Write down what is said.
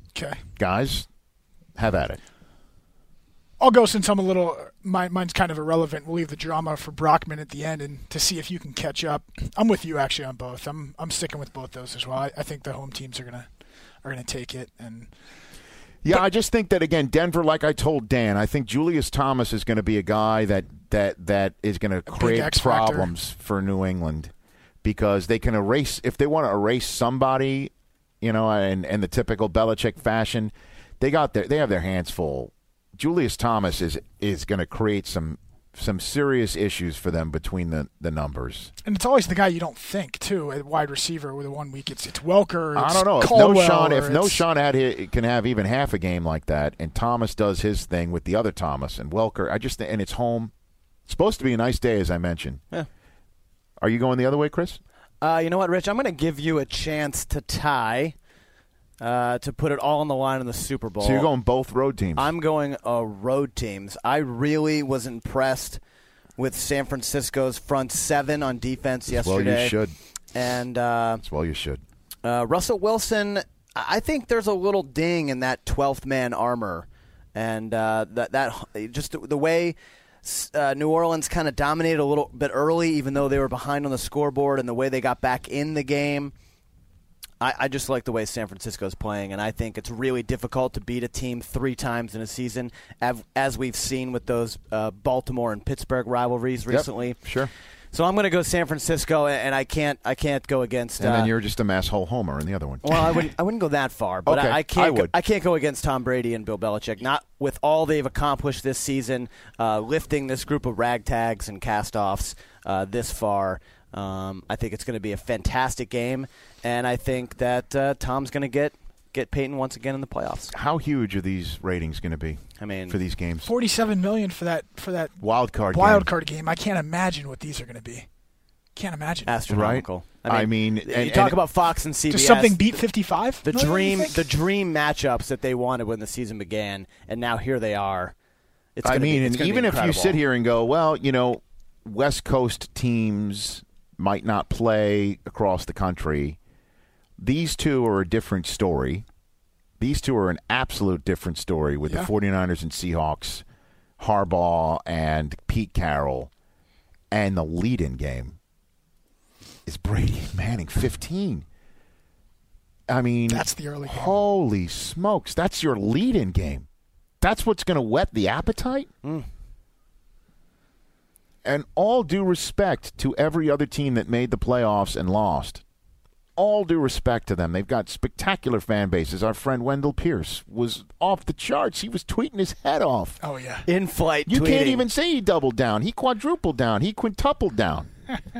Okay. Guys, have at it. I'll go since I'm a little. My, mine's kind of irrelevant. We'll leave the drama for Brockman at the end and to see if you can catch up. I'm with you actually on both. I'm I'm sticking with both those as well. I, I think the home teams are gonna are gonna take it and Yeah, I just think that again, Denver. Like I told Dan, I think Julius Thomas is going to be a guy that that that is going to create X factor. problems for New England because they can erase if they want to erase somebody, you know, and and the typical Belichick fashion, they got their they have their hands full. Julius Thomas is is going to create some some serious issues for them between the the numbers. and it's always the guy you don't think too at wide receiver with the one week it's it's Welker. I It's don't know. If Caldwell, no Sean, or if no it's- Sean had hi- can have even half a game like that, and Thomas does his thing with the other Thomas and Welker, I just and it's home. It's supposed to be a nice day, as I mentioned. Yeah. Are you going the other way, Chris? Uh, you know what, Rich? I'm going to give you a chance to tie, uh, to put it all on the line in the Super Bowl. So you're going both road teams. I'm going uh, road teams. I really was impressed with San Francisco's front seven on defense As well you yesterday. should. And uh, As well, you should. uh, Russell Wilson, I I think there's a little ding in that 12th man armor, and uh, that that just the, the way. s- Uh, New Orleans kind of dominated a little bit early, even though they were behind on the scoreboard, and the way they got back in the game. I, I just like the way San Francisco's playing, and I think it's really difficult to beat a team three times in a season, av- as we've seen with those uh, Baltimore and Pittsburgh rivalries recently. Sure. So I'm going to go San Francisco, a- and I can't, I can't go against. And uh, then you're just a mass hole homer in the other one. well, I wouldn't. I wouldn't go that far, but Okay, I, I can't. I would. Go, I can't go against Tom Brady and Bill Belichick. Not with all they've accomplished this season, uh, lifting this group of ragtags and castoffs uh, this far. Um, I think it's going to be a fantastic game, and I think that uh, Tom's going to get get Peyton once again in the playoffs. How huge are these ratings going to be? I mean, for these games, 47 million for that for that wild card, wild game. card game. I can't imagine what these are gonna be. Can't imagine. Astronomical. Right? I mean, you and- talk and- about Fox and CBS. Does something beat 55? the million, you dream think? the dream matchups that they wanted when the season began and now here they are it's I gonna be- mean, it's and gonna be even if you incredible. sit here and go, well, you know, West Coast teams might not play across the country. These two are a different story. These two are an absolute different story with Yeah. the 49ers and Seahawks, Harbaugh and Pete Carroll, and the lead in game is Brady and Manning 15. I mean, That's the early game. Holy smokes, that's your lead-in game. That's what's going to whet the appetite. Mm. And all due respect to every other team that made the playoffs and lost. All due respect to them. They've got spectacular fan bases. Our friend Wendell Pierce was off the charts. He was tweeting his head off. Oh yeah. in flight You can't tweeting, even say he doubled down. He quadrupled down. He quintupled down.